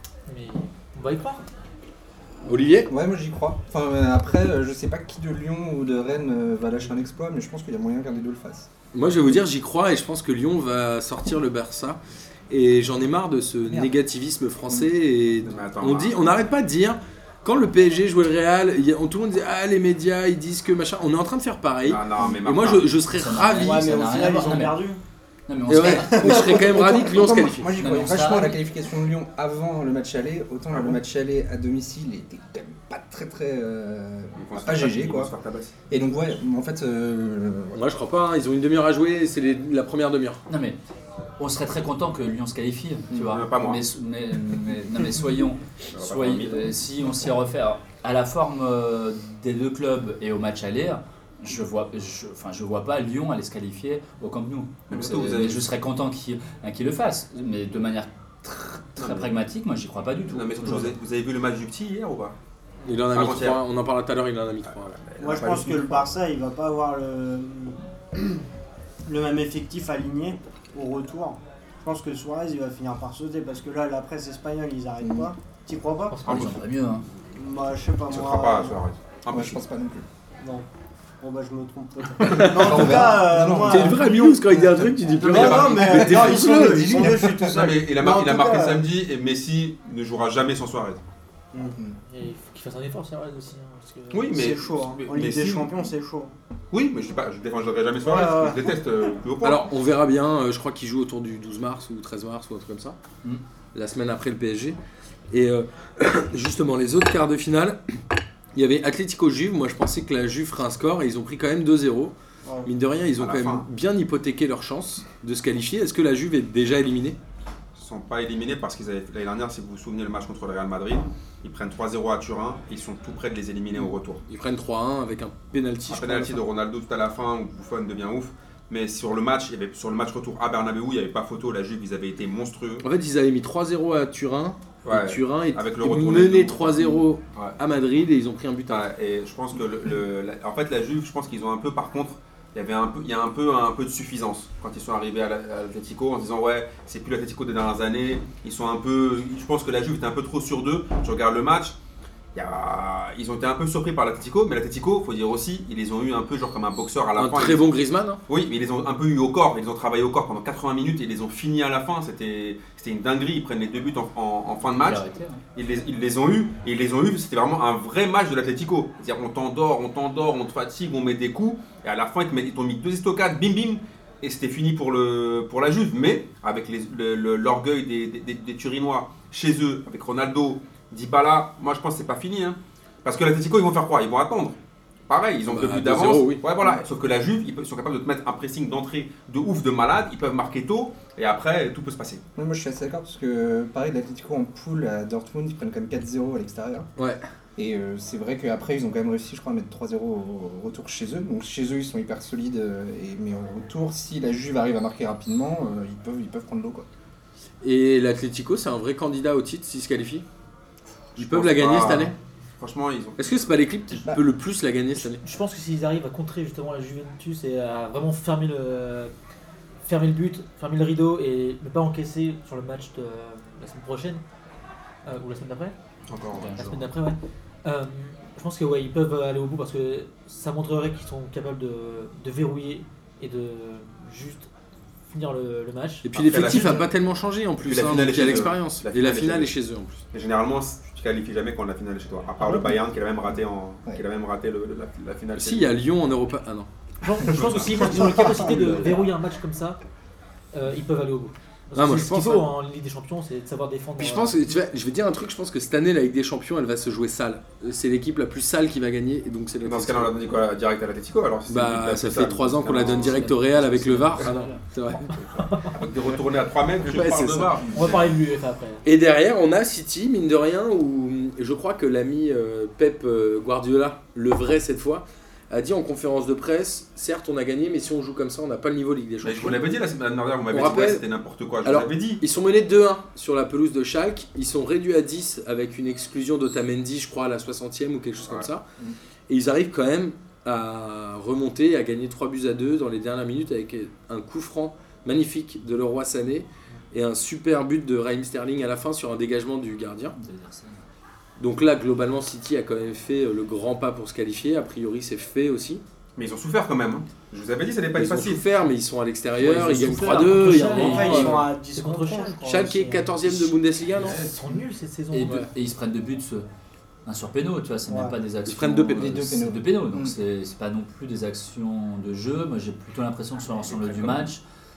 Mais on va y croire. Olivier Ouais, moi j'y crois. Enfin, euh, après, euh, je sais pas qui de Lyon ou de Rennes euh, va lâcher un exploit, mais je pense qu'il y a moyen qu'un des deux le fasse. Moi je vais vous dire, j'y crois et je pense que Lyon va sortir le Barça. Et j'en ai marre de ce Merde. Mm. négativisme français et Mais attends, on dit, on n'arrête pas de dire Quand le PSG jouait le Real, il y a- on- tout le monde disait Ah, les médias, ils disent que machin. On est en train de faire pareil. Ah non, mais Et moi, Martin, je, je serais Ça n'a ravi. rien Ouais, ça mais n'a au rien à final, voir, ils non, ont mais- perdu. Non, mais on Et se ouais, calme. mais je serais quand même Autant- ravi que l'on se autant moi- qualifie. Moi, j'y Non, croyais mais on vachement à la s'arrête. qualification de Lyon avant le match aller. Autant le match aller à domicile était quand même pas très très. euh, ils vont se pas faire- GG ils vont quoi. se faire tabasser. Et donc, ouais, en fait. euh, Moi, je crois pas. hein. Ils ont une demi-heure à jouer et c'est les- la première demi-heure. Non mais on serait très content que Lyon se qualifie, tu Mm. vois. Non, pas moi. Mais, mais- mais- non mais soyons, Ça va pas hein. soyons- faire euh, si on s'y refait alors, à la forme euh, des deux clubs et au match aller, je vois, je, enfin je vois pas Lyon aller se qualifier au Camp Nou. Mais Donc, plutôt, c'est- vous avez- Je serais content qu'il hein, qu'il le fasse, mais de manière tr- très Non, mais- pragmatique, moi j'y crois pas du euh, tout. Non, mais surtout, vous avez, vous avez vu le match du petit hier ou pas Il en a mis Avant-hier. trois. On en parlera tout à l'heure. Il en a mis trois. ouais. Euh, Moi, je pense que le Barça, il va pas avoir le, le même effectif aligné au retour. Je pense que Suarez, il va finir par sauter parce que là, la presse espagnole, ils Mm. arrêtent pas. T'y crois pas Ah, mais ça va mieux. hein. Bah, je sais pas, Tu ne moi. crois pas, Suarez. Ah, moi, bah, je pense pas non plus. Non. Bon, bah, je me trompe peut-être. Non, en tout cas, euh, Non, non, moi. T'es une vraie news quand il dit un truc, tu dis Non, plus rien. non, mais t'es non, ils sont fou, deux, ils sont deux, je suis tout Non, seul. mais il a, Mais mar- en il a tout marqué cas, samedi et Messi ne jouera jamais sans Suarez. Et il faut qu'il fasse un effort, c'est vrai aussi. hein, parce que- Oui, mais. C'est chaud, hein. mais- en Ligue Messi- des Champions, c'est chaud. Oui, mais je ne je défendrai jamais Suarez. Ouais, ouais, Je déteste euh, le haut point. Alors, on verra bien. euh, Je crois qu'il joue autour du 12 mars ou 13 mars ou un truc comme ça. Mm. La semaine après le PSG. Et euh, justement, les autres quarts de finale, il y avait Atlético Juve. Moi, je pensais que la Juve ferait un score et ils ont pris quand même 2-0. Ouais. Mine de rien, ils ont À la quand même fin. bien hypothéqué leur chance de se qualifier. Est-ce que la Juve est déjà éliminée Ils ne sont pas éliminés parce qu'ils avaient l'année dernière, si vous vous souvenez, le match contre le Real Madrid, ils prennent 3-0 à Turin et ils sont tout près de les éliminer au retour. Ils prennent 3-1 avec un penalty. Un je crois, penalty à de la fin. Ronaldo tout à la fin où Buffon devient ouf. Mais sur le match, il y avait, sur le match retour à Bernabeu, il n'y avait pas photo. La Juve, ils avaient été monstrueux. En fait, ils avaient mis 3-0 à Turin. Ouais. Et Turin est Avec le retour mené des deux. 3-0 Ouais. à Madrid et ils ont pris un but à Ouais, et je pense que le, le- la- en fait la Juve, je pense qu'ils ont un peu par contre, il y avait un peu, il y a un peu un peu de suffisance quand ils sont arrivés à la- à l'Atlético en se disant ouais c'est plus l'Atlético des dernières années, ils sont un peu, je pense que la Juve était un peu trop sur d'eux. Je regarde le match, il y a- ils ont été un peu surpris par l'Atlético, mais l'Atlético, faut dire aussi, ils les ont eu un peu genre comme un boxeur à la un fin. très Ils- bon Griezmann. hein. Oui, mais ils les ont un peu eu au corps, ils ont travaillé au corps pendant 80 minutes et ils les ont finis à la fin. C'était c'était une dinguerie, ils prennent les deux buts en, en- en fin de Faut match. l'arrêter, hein. Ils les, ils les ont eus, et ils les ont eus, c'était vraiment un vrai match de l'Atletico. C'est-à-dire, on t'endort, on t'endort, on te fatigue, on met des coups, et à la fin, ils te mettent- ils t'ont mis deux estocades, bim bim, et c'était fini pour, le, pour la Juve. Mais avec les- le- le- l'orgueil des, des- des- des Turinois chez eux, avec Ronaldo, Dybala, moi je pense que c'est pas fini. hein. Parce que l'Atletico, ils vont faire quoi Ils vont attendre. Pareil, ils ont Bah, deux buts 2-0, d'avance. oui. Ouais, voilà. Sauf que la Juve, ils peuvent- ils sont capables de te mettre un pressing d'entrée de ouf de malade, ils peuvent marquer tôt, et après, tout peut se passer. Ouais, moi je suis assez d'accord parce que pareil, l'Atletico en poule à Dortmund, ils prennent quand même 4-0 à l'extérieur. Ouais. Et euh, c'est vrai qu'après, ils ont quand même réussi, je crois, à mettre 3-0 au retour chez eux. Donc chez eux, ils sont hyper solides. euh, et, mais au retour, si la Juve arrive à marquer rapidement, euh, ils, peuvent, ils peuvent prendre l'eau. quoi. Et l'Atlético, c'est un vrai candidat au titre s'ils se qualifient. Ils Je peuvent pense la gagner pas. cette année. Franchement, ils ont. Est-ce que c'est pas l'équipe qui Bah. peut le plus la gagner cette année Je pense que s'ils arrivent à contrer justement la Juventus et à vraiment fermer le, fermer le but, fermer le rideau et ne pas encaisser sur le match de la semaine prochaine euh, ou la semaine d'après, Encore. Un la jour. semaine d'après, ouais. Euh, je pense que ouais, ils peuvent aller au bout parce que ça montrerait qu'ils sont capables de, de verrouiller et de juste finir le, le match. Et puis Après, l'effectif la a finale- pas tellement changé en plus. la hein, finale donc il y est a chez eux. l'expérience. La Et la finale est finale est chez chez eux en plus. Et généralement, tu te qualifies jamais quand la finale est chez toi. À part Ah le ouais Bayern qui a même raté, en, Ouais. qui a même raté le- le- la, la finale. Si, il y a Lyon en Europa. Ah non. Je pense, je pense aussi qu'ils ont la capacité de verrouiller un match comme ça, euh, ils peuvent aller au bout. Parce Ah, que moi, c'est je ce qu'il pense, faut hein. en Ligue des Champions, c'est de savoir défendre. Puis je euh, pense, tu vois, je vais dire un truc, je pense que cette année, la Ligue des Champions, elle va se jouer sale. Euh, C'est l'équipe la plus sale qui va gagner. Et donc c'est Dans ce l'Atlético. cas-là, on l'a donné quoi Direct à l'Atletico alors si c'est une Bah, place ça de fait salle. 3 ans qu'on la Non, donne c'est- direct au Real avec le VAR. c'est- Ah non, c'est vrai. Avec des retournées à 3 mètres, je Ouais, pars c'est de ça. barre. On va parler de l'UEFA après. Et derrière, on a City, mine de rien, où je crois que l'ami euh, Pep euh, Guardiola, le vrai cette fois, a dit en conférence de presse certes, on a gagné, mais si on joue comme ça, on n'a pas le niveau Ligue des Mais je vous Champions. l'avais dit la semaine dernière, on m'avait On dit ouais, rappelle- c'était n'importe quoi. Je Alors- vous l'avais dit. Ils sont menés 2-1 sur la pelouse de Schalke. Ils sont réduits à 10 avec une exclusion d'Otamendi, je crois, à la 60e ou quelque chose comme Ouais. ça. Mm. Et ils arrivent quand même à remonter, et à gagner 3 buts à 2 dans les dernières minutes avec un coup franc magnifique de Leroy Sané et un super but de Raheem Sterling à la fin sur un dégagement du gardien. Donc là, globalement, City a quand même fait euh, le grand pas pour se qualifier. A priori, c'est fait aussi. Mais ils ont souffert quand même. hein. Je vous avais dit, c'était pas Ils être sont facile. souffert, mais ils sont à l'extérieur. Ouais, ils ils ont gagnent 3-2. souffert contre il y a un Schalke. moment, Après, ils sont euh, à 10 c'est contre 11, contre je Schalke. crois. Schalke est aussi. 14e de Bundesliga, non Ils sont nuls cette saison. Et, ils Ouais. pe- et ils se prennent deux buts. ceux. euh, un sur pénaux, tu vois, c'est même Ouais. pas des actions. prennent deux pénaux. euh, Les deux c'est pénaux. deux pénaux, donc Mm. c'est c'est pas non plus des actions de jeu. Moi j'ai plutôt l'impression Ah, que sur l'ensemble du match,